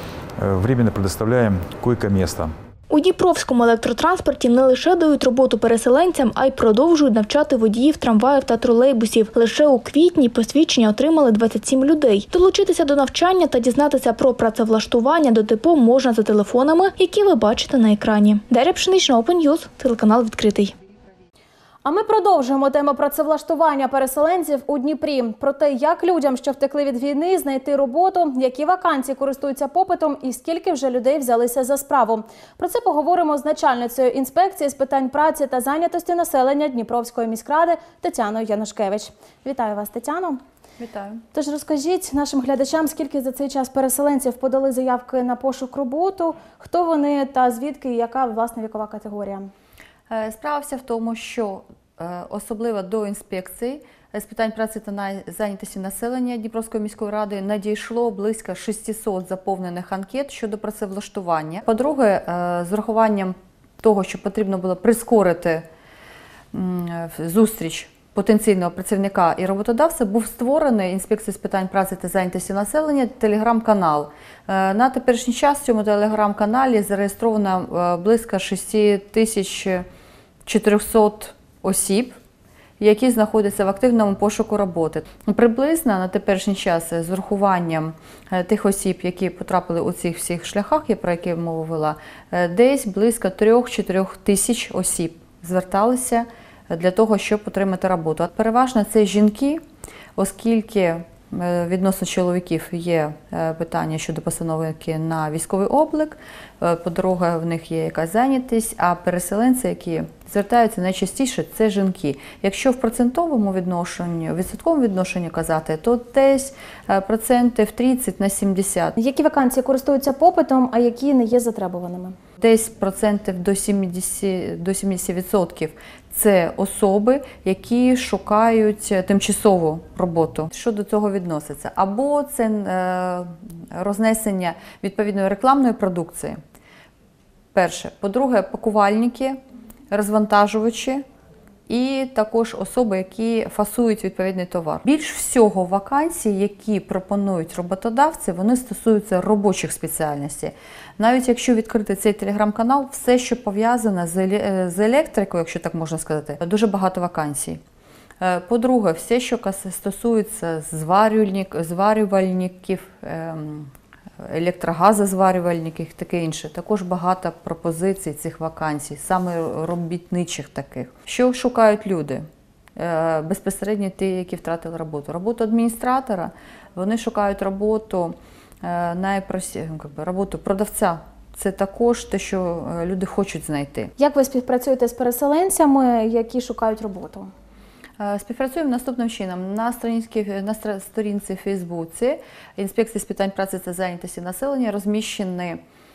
э, временно предоставляем койко-место. У Дніпровському електротранспорті не лише дають роботу переселенцям, а й продовжують навчати водіїв трамваїв та тролейбусів. Лише у квітні посвідчення отримали 27 людей. Долучитися до навчання та дізнатися про працевлаштування до депо можна за телефонами, які ви бачите на екрані. Дар'я Пшенична Open телеканал відкритий. А ми продовжуємо тему працевлаштування переселенців у Дніпрі. Про те, як людям, що втекли від війни, знайти роботу, які вакансії користуються попитом і скільки вже людей взялися за справу. Про це поговоримо з начальницею інспекції з питань праці та зайнятості населення Дніпровської міськради Тетяною Янушкевич. Вітаю вас, Тетяно. Вітаю. Тож розкажіть нашим глядачам, скільки за цей час переселенців подали заявки на пошук роботу, хто вони та звідки, і яка власне вікова категорія. Е, Справа вся в тому, що е, особливо до інспекції з питань праці та зайнятості населення Дніпровської міської ради надійшло близько 600 заповнених анкет щодо працевлаштування. По-друге, е, з урахуванням того, що потрібно було прискорити зустріч потенційного працівника і роботодавця, був створений інспекцією з питань праці та зайнятості населення телеграм-канал. Е, На теперішній час в цьому телеграм-каналі зареєстровано близько е, близько 6400 осіб, які знаходяться в активному пошуку роботи. Приблизно на теперішній час з урахуванням е, тих осіб, які потрапили у цих всіх шляхах, про які я мову вела, е, десь близько 3-4 тисяч осіб зверталися для того, щоб отримати роботу. Переважно це жінки, оскільки е, відносно чоловіків є е, питання щодо постановки на військовий облік. Е, По-друге, в них є якась зайнятість, а переселенці, які звертаються найчастіше, це жінки. Якщо в процентовому відношенні, в відсотковому відношенні казати, то десь е, процентів 30 на 70. Які вакансії користуються попитом, а які не є затребуваними? Десь процентів до 70, до 70% це особи, які шукають тимчасову роботу. Що до цього відноситься? Або це е, рознесення відповідної рекламної продукції. Перше. По-друге, пакувальники, розвантажувачі і також особи, які фасують відповідний товар. Більш всього вакансій, які пропонують роботодавці, вони стосуються робочих спеціальностей. Навіть якщо відкрити цей телеграм-канал, все, що пов'язане з е, електрикою, якщо так можна сказати, дуже багато вакансій. Е, По-друге, все, що стосується зварювальник, зварювальників, ем, електрогазозварювальників таке інше, також багато пропозицій цих вакансій, саме робітничих таких. Що шукають люди? Е, Безпосередньо ті, які втратили роботу. Роботу адміністратора, вони шукають роботу е, найпрості, ну, роботу продавця. Це також те, що е, люди хочуть знайти. Як ви співпрацюєте з переселенцями, які шукають роботу? Е, Співпрацюємо наступним чином. На сторінці, на сторінці Фейсбуці інспекції з питань праці та зайнятості населення розміщені